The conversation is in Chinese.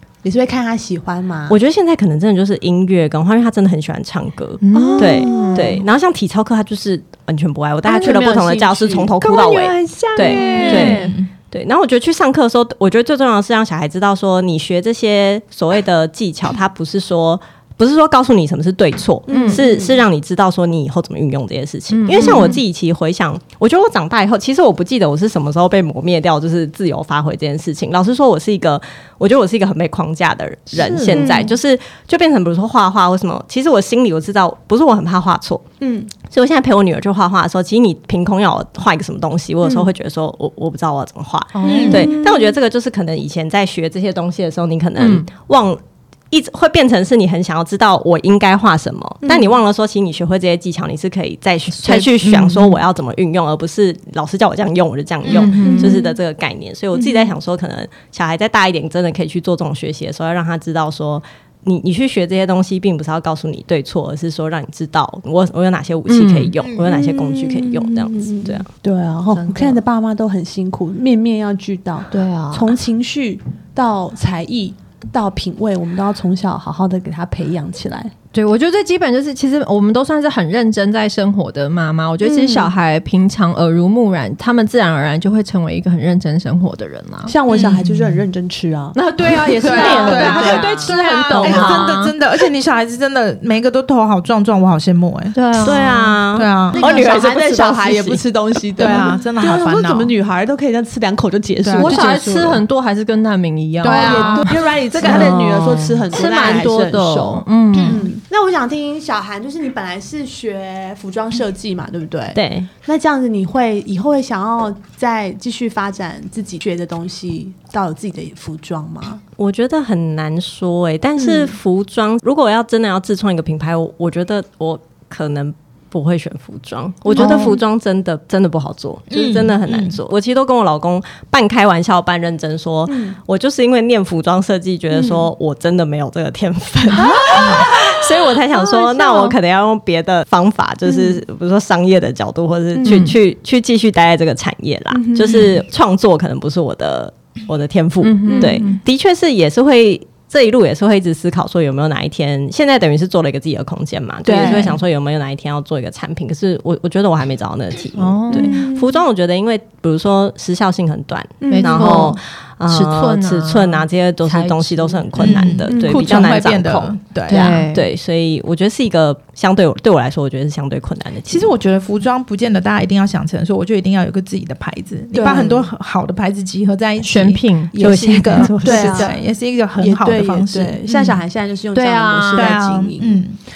你是会看他喜欢吗？我觉得现在可能真的就是音乐跟画，因为他真的很喜欢唱歌。嗯对对，然后像体操课，他就是完全不爱。我带他去了不同的教室，啊从头跟哭到我女尾儿。很像对耶。对，然后我觉得去上课的时候，我觉得最重要的是让小孩知道说，你学这些所谓的技巧，它不是说。不是说告诉你什么是对错，是是让你知道说你以后怎么运用这些事情。因为像我自己，其实回想，我觉得我长大以后，其实我不记得我是什么时候被磨灭掉，就是自由发挥这件事情。老实说，我是一个，我觉得我是一个很被框架的人。现在就是就变成比如说画画或什么，其实我心里我知道，不是我很怕画错，嗯，所以我现在陪我女儿去画画的时候，其实你凭空要我画一个什么东西，我有时候会觉得说我我不知道我要怎么画，嗯对。但我觉得这个就是可能以前在学这些东西的时候，你可能忘。一直会变成是你很想要知道我应该画什么，但你忘了说，其实你学会这些技巧，你是可以再去再去想说我要怎么运用，而不是老师叫我这样用我就这样用，嗯就是的这个概念。所以我自己在想说，可能小孩再大一点，真的可以去做这种学习的时候，要让他知道说。你你去学这些东西，并不是要告诉你对错，而是说让你知道我我有哪些武器可以嗯用，我有哪些工具可以用，这样子，对啊。对啊，吼真的看的爸妈都很辛苦，面面要俱到。对啊从情绪到才艺到品味，我们都要从小好好的给他培养起来。对，我觉得最基本就是，其实我们都算是很认真在生活的妈妈。我觉得其实小孩平常耳濡目染，他们自然而然就会成为一个很认真生活的人啦。像我小孩就是很认真吃啊，那对啊，也是对啊，啊，对啊，啊，对啊对吃很懂哎啊，真的真的，而且你小孩子真的每一个都头好壮壮，我好羡慕哎。对啊，对。啊，对啊，那个哦小孩是不在吃小东孩西也不吃东西的对啊真的对啊好想烦说恼怎么女孩都可以这样吃两口就结束对啊？我小孩就结束吃了很多，还是跟难民一样，对啊对，因为 Riley 这个他的女儿说吃很多，吃但还蛮是多很的瘦。嗯，嗯，那我想听小韩，就是你本来是学服装设计嘛，对不对？。对，那这样子，你会以后会想要再继续发展自己学的东西，到有自己的服装吗？我觉得很难说诶、但是服装、如果要真的要自创一个品牌，我我觉得我可能。不会选服装，我觉得服装真的、真的不好做，就是真的很难做。我其实都跟我老公半开玩笑半认真说，我就是因为念服装设计，觉得说我真的没有这个天分， 所以我才想说，那我可能要用别的方法，就是比如说商业的角度，或是去、去去继续待在这个产业啦。就是创作可能不是我的我的天嗯赋，对，嗯的确是也是会。这一路也是会一直思考说有没有哪一天，现在等于是做了一个自己的空间嘛，就对也是会想说有没有哪一天要做一个产品。可是我我觉得我还没找到那个题目。哦对，嗯服装我觉得因为比如说时效性很短，没错然后、呃、尺寸啊尺寸啊这些都材是质东西都是很困难的，嗯对，库比较存难会掌变控得。对对啊对，所以我觉得是一个相对对我来说，我觉得是相对困难的题目。其实我觉得服装不见得大家一定要想成说，我就一定要有一个自己的牌子，你把很多好的牌子集合在一起，选品也是一个就现在对做对，也是一个很也好对的也方式对。现在小韩现在就是用这对样的啊模式对在啊经营，。嗯，